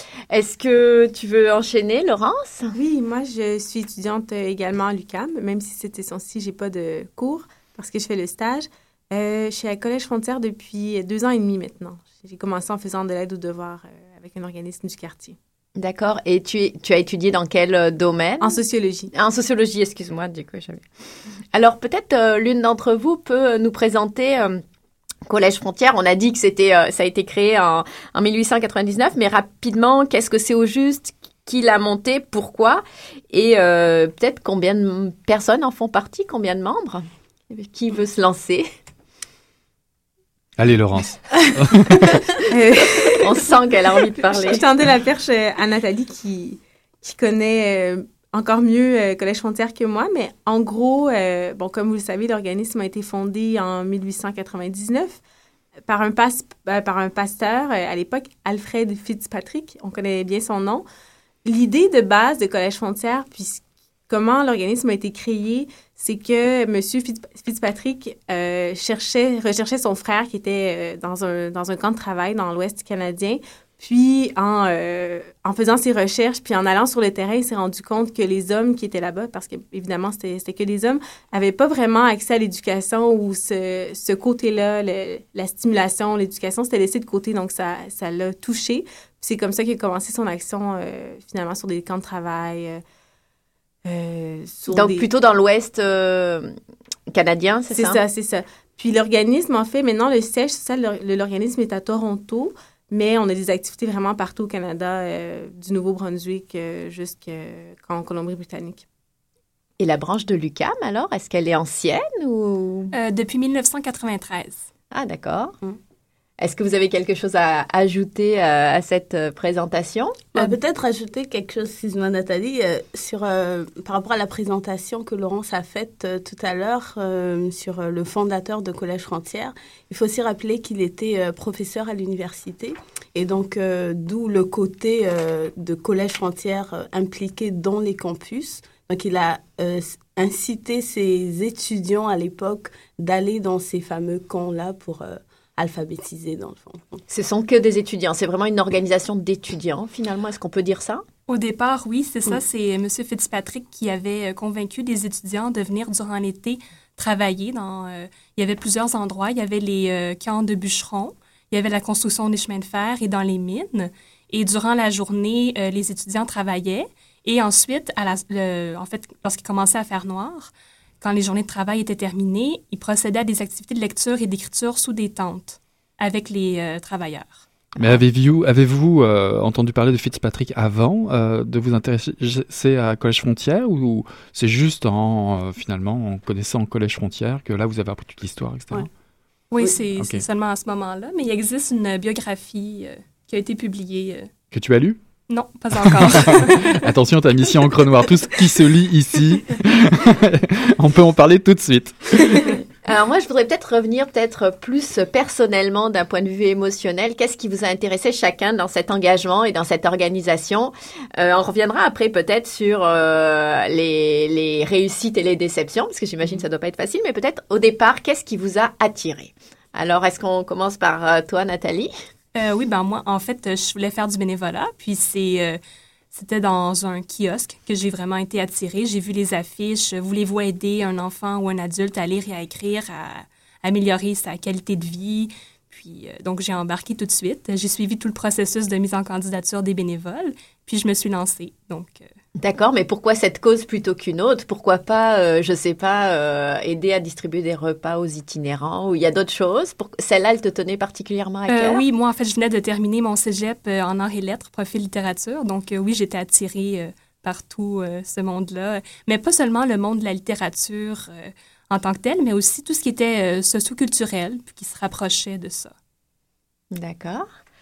Est-ce que tu veux enchaîner, Laurence? Oui, moi, je suis étudiante également à l'UCAM, même si c'était censé, j'ai pas de cours parce que je fais le stage. Euh, je suis à Collège Frontière depuis deux ans et demi maintenant. J'ai commencé en faisant de l'aide aux devoirs euh, avec un organisme du quartier. D'accord. Et tu, tu as étudié dans quel euh, domaine? En sociologie. En sociologie, excuse-moi, du coup, j'avais. Alors, peut-être l'une d'entre vous peut nous présenter Collège Frontière, on a dit que c'était, euh, ça a été créé en, 1899, mais rapidement, qu'est-ce que c'est au juste? Qui l'a monté? Pourquoi? Et euh, peut-être combien de personnes en font partie? Combien de membres? Qui veut se lancer? Allez, Laurence. on sent qu'elle a envie de parler. Je tendais la perche à Nathalie qui, qui connaît euh, encore mieux euh, Collège Frontière que moi, mais en gros, euh, bon, comme vous le savez, l'organisme a été fondé en 1899 par un, euh, par un pasteur à l'époque, Alfred Fitzpatrick. On connaît bien son nom. L'idée de base de Collège Frontière, puis comment l'organisme a été créé, c'est que M. Fitzpatrick cherchait, recherchait son frère qui était dans, un, dans un camp de travail dans l'Ouest canadien Puis, en, euh, en faisant ses recherches, puis en allant sur le terrain, il s'est rendu compte que les hommes qui étaient là-bas, parce qu'évidemment, c'était que des hommes, n'avaient pas vraiment accès à l'éducation ou ce, ce côté-là, la stimulation, l'éducation, c'était laissé de côté. Donc, ça ça l'a touché. C'est comme ça qu'il a commencé son action, euh, finalement, sur des camps de travail. Euh, donc, plutôt dans l'Ouest canadien, c'est ça? C'est ça, c'est ça. Puis l'organisme, en fait, maintenant, le siège, ça, l'organisme est à Toronto. Mais on a des activités vraiment partout au Canada, euh, du Nouveau-Brunswick euh, jusqu'en Colombie-Britannique. Et la branche de l'UCAM, alors, est-ce qu'elle est ancienne ou... Euh, depuis 1993. Ah, d'accord. Hum. Est-ce que vous avez quelque chose à ajouter euh, à, cette euh, présentation? Peut-être ajouter quelque chose, excuse-moi Nathalie, euh, sur, par rapport à la présentation que Laurence a faite tout à l'heure sur le fondateur de Collège Frontière. Il faut aussi rappeler qu'il était professeur à l'université et donc d'où le côté de Collège Frontière impliqué dans les campus. Donc il a incité ses étudiants à l'époque d'aller dans ces fameux camps-là pour alphabétisés dans le fond. Ce sont que des étudiants. C'est vraiment une organisation d'étudiants finalement. Est-ce qu'on peut dire ça? Au départ, oui, c'est ça. C'est M. Fitzpatrick qui avait euh, convaincu des étudiants de venir durant l'été travailler dans. Euh, il y avait plusieurs endroits. Il y avait les euh, camps de bûcherons, il y avait la construction des chemins de fer et dans les mines. Et durant la journée, les étudiants travaillaient. Et ensuite, à la, en fait, lorsqu'il commençait à faire noir, quand les journées de travail étaient terminées, ils procédaient à des activités de lecture et d'écriture sous des tentes avec les euh, travailleurs. Mais avez-vous avez euh, entendu parler de Fitzpatrick avant euh, de vous intéresser à Collège Frontière ou c'est juste en finalement en connaissant Collège Frontière que là vous avez appris toute l'histoire, etc. Oui, c'est seulement à ce moment-là, mais il existe une biographie qui a été publiée. Que tu as lue? Non, pas encore. Attention, ta mission encre noire. Tout ce qui se lit ici, on peut en parler tout de suite. Alors moi, je voudrais peut-être revenir peut-être plus personnellement d'un point de vue émotionnel. Qu'est-ce qui vous a intéressé chacun dans cet engagement et dans cette organisation? Euh, On reviendra après peut-être sur euh, les, les réussites et les déceptions, parce que j'imagine que ça doit pas être facile, mais peut-être au départ, qu'est-ce qui vous a attiré? Alors, est-ce qu'on commence par euh, toi, Nathalie? Euh, oui, ben moi, en fait, je voulais faire du bénévolat, puis c'est euh, c'était dans un kiosque que j'ai vraiment été attirée. J'ai vu les affiches. Voulez-vous aider un enfant ou un adulte à lire et à écrire, à améliorer sa qualité de vie? Puis, euh, donc, j'ai embarqué tout de suite. J'ai suivi tout le processus de mise en candidature des bénévoles, puis je me suis lancée. Donc, D'accord, mais pourquoi cette cause plutôt qu'une autre? Pourquoi pas, euh, je sais pas, euh, aider à distribuer des repas aux itinérants ou il y a d'autres choses? Pour... Celle-là, elle te tenait particulièrement à euh, cœur? Oui, moi, en fait, je venais de terminer mon cégep en arts et lettres, profil littérature. Donc, oui, j'étais attirée par tout ce monde-là. Mais pas seulement le monde de la littérature en tant que tel, mais aussi tout ce qui était socio-culturel, qui se rapprochait de ça. D'accord.